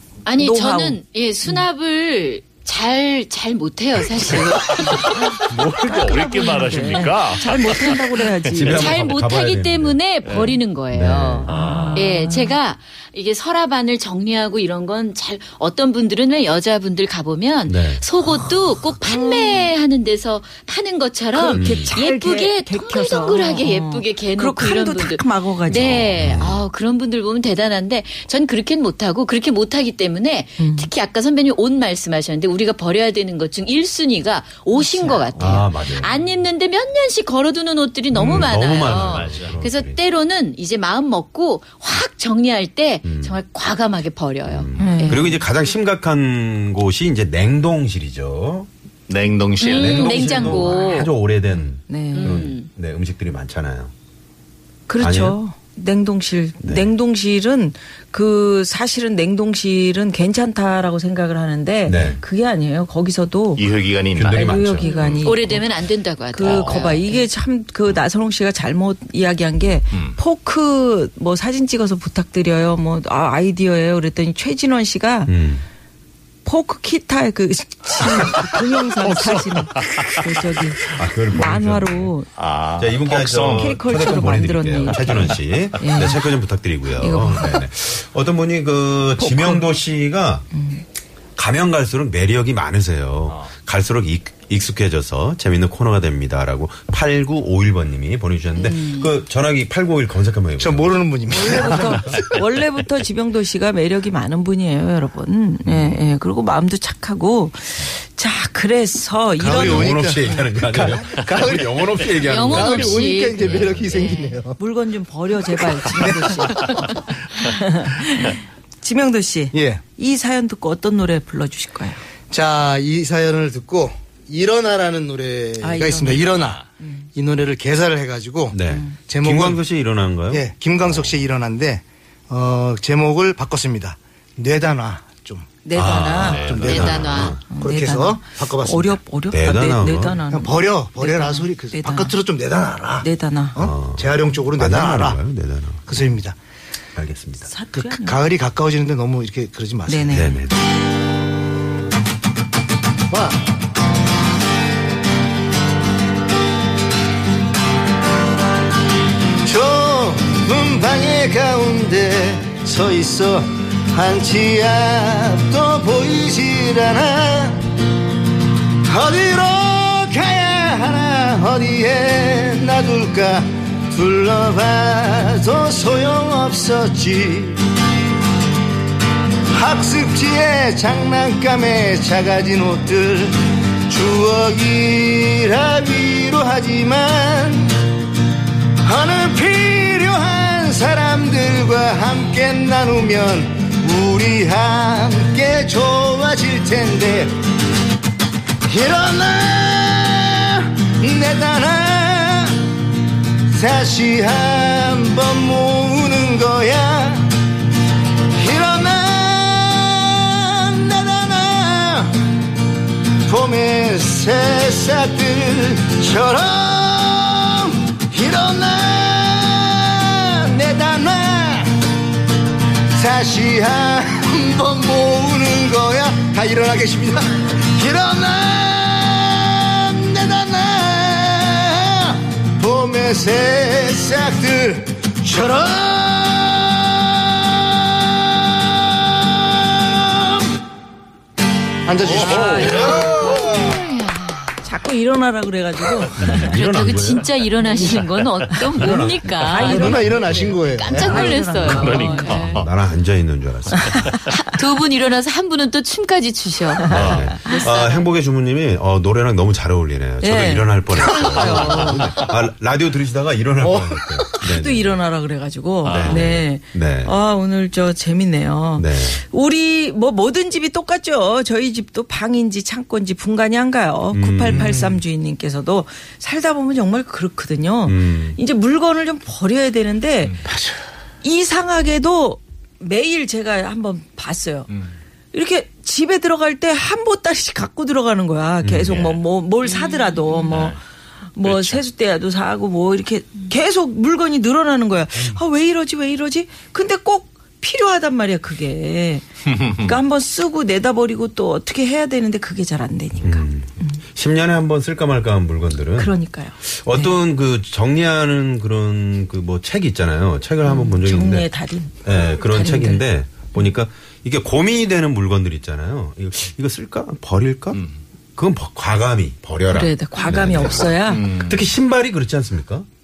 아니 노하우. 저는 예 수납을 잘 잘 못해요 사실. 뭘 이렇게 어렵게 말하십니까? 잘 못한다고 뭐, 그래야지. 집에 한번 잘 가봐- 가봐야 못하기 되는데. 네. 때문에 버리는 거예요. 아. 예, 제가 이게 서랍 안을 정리하고 이런 건 잘 어떤 분들은 왜 여자분들 가보면 네. 속옷도 꼭 판매하는 데서 파는 것처럼 아. 그렇게 잘 예쁘게 개- 개켜서. 동글동글하게 어. 예쁘게 개놓고 그리고 이런 칸도 분들. 탁 막아가지고. 네, 아 그런 분들 보면 대단한데 전 그렇게는 못하고 그렇게 못하기 때문에 음. 특히 아까 선배님 옷 말씀하셨는데 우리가 버려야 되는 것 중 1순위가 옷인 것 같아요. 아, 맞아요. 안 입는데 몇 년씩 걸어두는 옷들이 너무 음, 많아요. 너무 많아요. 맞아요. 그래서 그런 때로는 이제 마음 먹고 확 정리할 때 정말 과감하게 버려요. 음, 네. 예. 음. 그리고 이제 가장 심각한 곳이 이제 냉동실이죠. 냉동실. 음, 냉동실도 냉장고. 아주 오래된 네. 그런 네, 음식들이 많잖아요. 그렇죠. 아니에요? 네. 냉동실. 냉동실은 그 사실은 냉동실은 괜찮다라고 생각을 하는데 네. 그게 아니에요. 거기서도 유효기간이 있나? 균들이 많죠. 음. 유효 기간이 오래되면 안 된다고 하더라고요. 그 거봐 이게 참 그 나선홍 씨가 잘못 이야기한 게 음. 포크 뭐 사진 찍어서 부탁드려요. 뭐 아, 아이디어예요. 그랬더니 최진원 씨가 음. 포크 키타의 그 동영상 사진 그 저기 아, 그걸 보내주셨네. 만화로 아, 자, 이분께 복성. 캐리컬처로 만들었네. 최준원 씨. 네, 체크 좀 부탁드리고요. 이거. 뭐. 네네. 어떤 분이 그 지명도 씨가 가면 갈수록 매력이 많으세요. 아. 갈수록 익, 익숙해져서 재밌는 코너가 됩니다라고 8951번 님이 보내주셨는데 음. 그 전화기 8951 검색 한번 해보세요. 저 모르는 분입니다. 원래부터, 원래부터 지병도 씨가 매력이 많은 분이에요, 여러분. 예, 예. 그리고 마음도 착하고. 자, 그래서 가을 이런 영혼 없이 얘기하는 거 아니에요? 가을 영혼 없이 얘기하는 영혼 거야? 없이. 가을이 오니까 이제 매력이 생기네요. 물건 좀 버려, 제발, 지병도 씨. 지명도 씨. 네. 예. 이 사연 듣고 어떤 노래 불러주실 거예요? 자, 이 사연을 듣고 일어나라는 노래가 아, 일어나. 음. 있습니다. 일어나. 이 노래를 개사를 해가지고 네. 제목은 김광수 씨 일어나는가요? 예, 김광석 씨의 일어난데 어, 제목을 바꿨습니다. 뇌단화 좀. 내다나. 좀 예, 내다놔. 아, 네. 그렇게 해서 바꿔봤습니다. 음, 어렵, 어렵다. 아, 네, 내다나. 내, 내다나. 그냥 버려 버려라 소리 그 내다나. 바깥으로 좀 내다놔라. 내다나. 어? 재활용 쪽으로 아, 내단하라. 내다놔라. 내단하. 그 소리입니다. 알겠습니다. 그, 사투리 그 아니야? 가을이 가까워지는데 너무 이렇게 그러지 마세요. 네네. 네네. 와. 좁은 방의 가운데 서 있어 한치 앞도 보이질 않아 어디로 가야 하나 어디에 놔둘까 둘러봐도 소용없었지 학습지에 장난감에 작아진 옷들 추억이라 위로하지만 어느 필요한 사람들과 함께 나누면 우리 함께 좋아질 텐데 일어나 내 나라 다시 한번 모으는 거야 일어나 나나나 봄의 새싹들처럼 다시 한 번 모으는 거야 다 일어나 계십니다 일어나 내다나 봄의 새싹들처럼 어, 앉아주십시오 자꾸 일어나라 그래가지고 그렇다고 진짜 일어나시는 건 어떤 뭡니까? 일어나 일어나신 거예요 깜짝 놀랐어요. 예. 그러니까. 나는 앉아 있는 줄 알았어. 두 분 일어나서 한 분은 또 춤까지 추셔. 아, 행복의 주부님이 어, 노래랑 너무 잘 어울리네요. 저도 예. 일어날 뻔했어요. 아, 라디오 들으시다가 일어날 뻔했어요. 네, 또 네. 일어나라 그래가지고 네. 네. 아 오늘 저 재밌네요. 네. 우리 뭐 모든 집이 똑같죠. 저희 집도 방인지 창고인지 분간이 안 가요. 음. 9883 주인님께서도 살다 보면 정말 그렇거든요. 음. 이제 물건을 좀 버려야 되는데 이상하게도 매일 제가 한번 봤어요. 음. 이렇게 집에 들어갈 때 한 보따리씩 갖고 들어가는 거야. 음. 계속 예. 뭐 뭐 뭘 사더라도 뭐. 네. 뭐 그렇죠. 세숫대야도 사고 뭐 이렇게 계속 물건이 늘어나는 거야. 음. 아 왜 이러지 왜 이러지? 근데 꼭 필요하단 말이야 그게. 그러니까 한번 쓰고 내다버리고 또 어떻게 해야 되는데 그게 잘 안 되니까. 음. 10년에 한 번 쓸까 말까 한 물건들은 그러니까요. 어떤 네. 그 정리하는 그런 그 뭐 책 있잖아요. 책을 한번 본 적이 정리의 있는데. 달인. 예, 그런 달인들. 책인데 보니까 이게 고민이 되는 물건들 있잖아요. 이거, 이거 쓸까? 버릴까? 그건 버- 과감히 버려라. 그래야 돼. 과감이 네, 네. 없어야 특히 신발이 그렇지 않습니까?